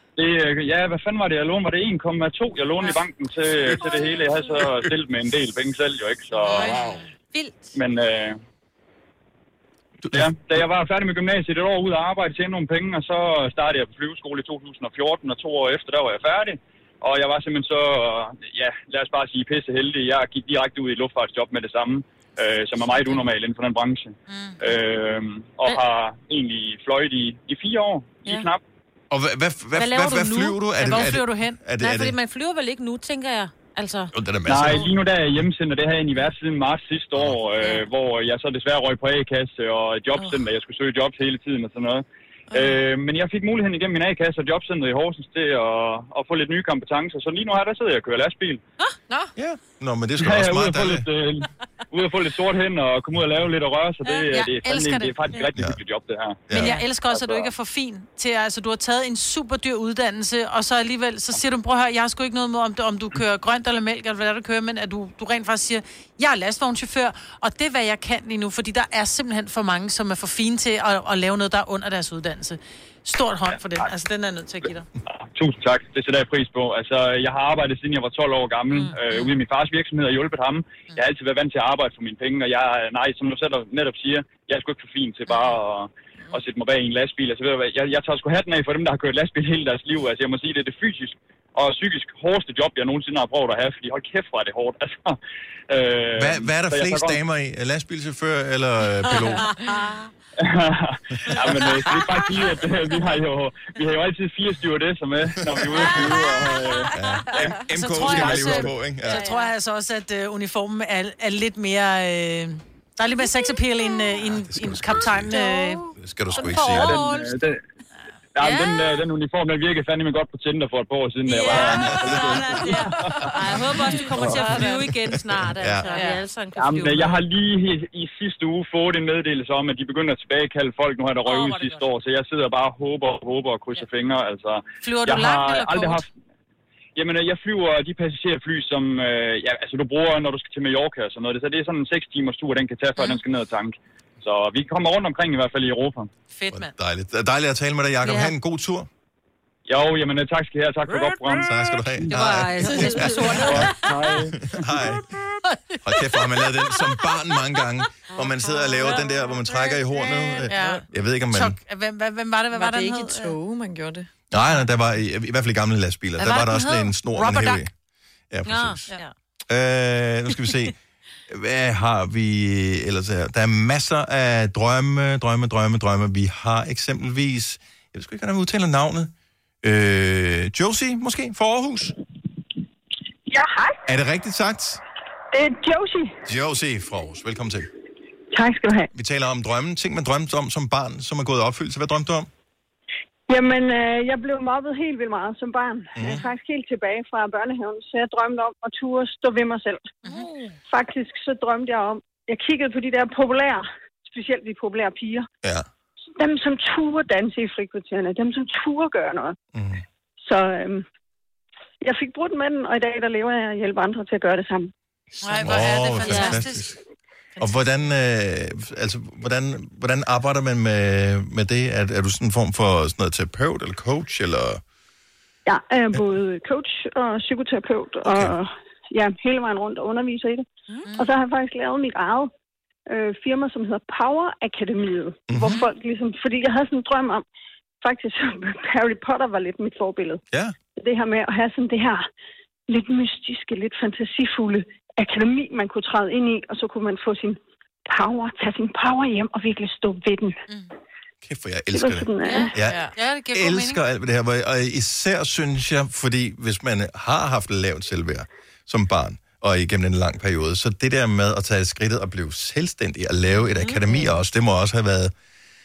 Det, øh, ja, hvad fanden var det, jeg lånte? Var det 1,2, jeg lånte ja. i banken til, øh, til det hele? Jeg havde så stillet med en del penge selv, jo ikke? Så, wow. Vildt. Men øh, ja, da jeg var færdig med gymnasiet, et år ud at arbejde, tjene nogle penge, og så startede jeg på flyveskole i 2014, og to år efter, der var jeg færdig. Og jeg var simpelthen så, øh, ja, lad os bare sige, pisse heldig. Jeg gik direkte ud i et luftfartsjob med det samme. øh, som er meget unormal inden for den branche. Mm. Øh, og har egentlig fløjet i, i fire år, ja. lige knap. Og hvad, hvad, hvad, Hvad laver du nu? Er Ja, det- hvor er det- flyver du hen? Er det, Nej, er fordi det, man flyver vel ikke nu, tænker jeg. Altså, Jo, den er masser. Nej, lige nu der er jeg hjemmesendt, og det har jeg egentlig været siden marts sidste år, øh, hvor jeg så desværre røg på A-kasse og jobcenter. Jeg skulle søge jobs hele tiden og sådan noget. Øh, men jeg fik muligheden igennem min A-kasse og jobcenter i Horsens til at, at få lidt nye kompetencer. Så lige nu her, der sidder jeg og kører lastbil. Nå. Ja. Nå, men det er sgu Ja, også jeg er ude meget at få dejligt. lidt, øh, ude at få lidt sort hen og komme ud og lave lidt og røre, så det, Ja, ja, jeg det, er, fandme, elsker det. det er det. faktisk et rigtig hyggeligt job, det her. Men jeg elsker også, at du ikke er for fin til, altså du har taget en super dyr uddannelse, og så alligevel, så siger du, prøv at høre, jeg har sgu ikke noget med, om du, om du kører grønt eller mælk, eller hvad det er, du kører, men at du, du rent faktisk siger, jeg er lastvognchauffør, og det er, hvad jeg kan lige nu, fordi der er simpelthen for mange, som er for fine til at, at lave noget, der er under deres uddannelse. Stort hånd for den, altså den er jeg nødt til at give dig. Tusind tak. Det sætter jeg pris på. Altså, jeg har arbejdet siden jeg var 12 år gammel mm. øh, ude i min fars virksomhed og hjulpet Mm. ham. Jeg har altid været vant til at arbejde for mine penge, og jeg, er- nej, som du selv netop siger, jeg er sgu ikke for fin til bare Mm. at, at sætte mig bag i en lastbil. Altså, ved du hvad, jeg, jeg tager sgu hatten af for dem, der har kørt lastbil hele deres liv. Altså, jeg må sige, det er det fysisk og psykisk hårdeste job, jeg nogensinde har prøvet at have, fordi hold kæft, hvor er det hårdt. Altså, øh, Hvad, hvad er der så jeg tager flest godt- damer i? Lastbilchauffør eller øh, pilot? Ja, men øh, det er faktisk lige, at øh, vi, har jo, vi har jo altid fire stewardesser med, når vi er ude at flyve. Og, øh, ja. MK Så tror skal jeg man lige også, huske på, ikke? Ja. Så tror jeg altså også, at øh, uniformen er, er lidt mere... Øh, der er lidt mere sex appeal end, øh, end, ja, end kaptajn... Øh, Det skal du sgu ikke ikke sige. Ja, den, øh, den, ja, men den, øh, den uniform, den virkede fandme godt på Tinder for et par år siden, da jeg var herinde. Altså, det- Ej, jeg håber også, du kommer til at flyve igen snart, altså. Ja. Vi alle sammen kan Jamen, flyve. jeg har lige i, i sidste uge fået en meddelelse om, at de begynder at tilbagekalde folk, nu har der røget ud sidste år, så jeg sidder bare og håber og håber og krydser ja. fingre. Altså, Flyver du jeg langt eller aldrig kort? haft Jamen, øh, jeg flyver de passagerfly, som øh, ja, altså, du bruger, når du skal til Mallorca og sådan noget. Så det er sådan en 6 timers tur, den kan tage, før den skal ned og tanke. Så vi kommer rundt omkring i hvert fald i Europa. Fedt, mand. Dejligt. Det er Dejligt at tale med dig, Jacob. Ja. Ja. Ha' en god tur. Jo, jamen øh, tak skal I have. Tak for et godt program. Tak skal du have. Det var, Hej. øh, Hej. Hold kæft, hvor har man lavet den som barn mange gange, hvor man sidder og laver den der, hvor man trækker i hornet. Ja. øh, Jeg ved ikke, om man... Tok. Hvem, hvem, hvem var det? Hvad var, var var det den ikke i hed? tog, man gjorde det? Nej, nej, der var i, i hvert fald i gamle lastbiler, Hvad der var var det, den der også hed? en snor, man Rubber hævde i. duck. Ja, præcis. Ja. Øh, nu skal vi se. Hvad har vi ellers her? Der er masser af drømme, drømme, drømme, drømme. Vi har eksempelvis... Jeg ved sgu ikke, hvordan man udtaler navnet. Øh, Josie, måske, for Aarhus? Ja, hej. Er det rigtigt sagt? Det er Josie. Josie fra Aarhus. Velkommen til. Tak skal du have. Vi taler om drømmen. Ting, man drømte om som barn, som er gået i opfyldelse. Hvad drømte du om? Jamen, øh, jeg blev mobbet helt vildt meget som barn. Mm. Øh, faktisk helt tilbage fra børnehaven, så jeg drømte om at ture stå ved mig selv. Mm. Faktisk så drømte jeg om, jeg kiggede på de der populære, specielt de populære piger. Ja. Dem, som turde danse i frikvartererne, dem, som turde gøre noget. Mm. Mhm. Så øhm, jeg fik brudt med den, og i dag der lever jeg og hjælper andre til at gøre det samme. Nej, hvor er det Åh, fantastisk. Og hvordan, øh, altså, hvordan, hvordan arbejder man med, med det? Er, er du sådan en form for sådan noget terapeut eller coach? Eller? Jeg er både coach og psykoterapeut, okay. og ja, hele vejen rundt og underviser i det. Mm. Og så har jeg faktisk lavet mit eget øh, firma, som hedder Power Akademiet, mm-hmm. hvor folk ligesom, fordi jeg havde sådan en drøm om, faktisk Harry Potter var lidt mit forbillede. Ja. Det her med at have sådan det her lidt mystiske, lidt fantasifulde akademi, man kunne træde ind i, og så kunne man få sin power, tage sin power hjem og virkelig stå ved den. Mm. Kæft, for jeg elsker det. Jeg Ja, det giver god mening. elsker alt ved det her. hvor jeg- Og især synes jeg, fordi hvis man har haft lavt selvværd som barn, og igennem en lang periode, så det der med at tage skridtet og blive selvstændig og lave et akademi Mm. også, det må også have været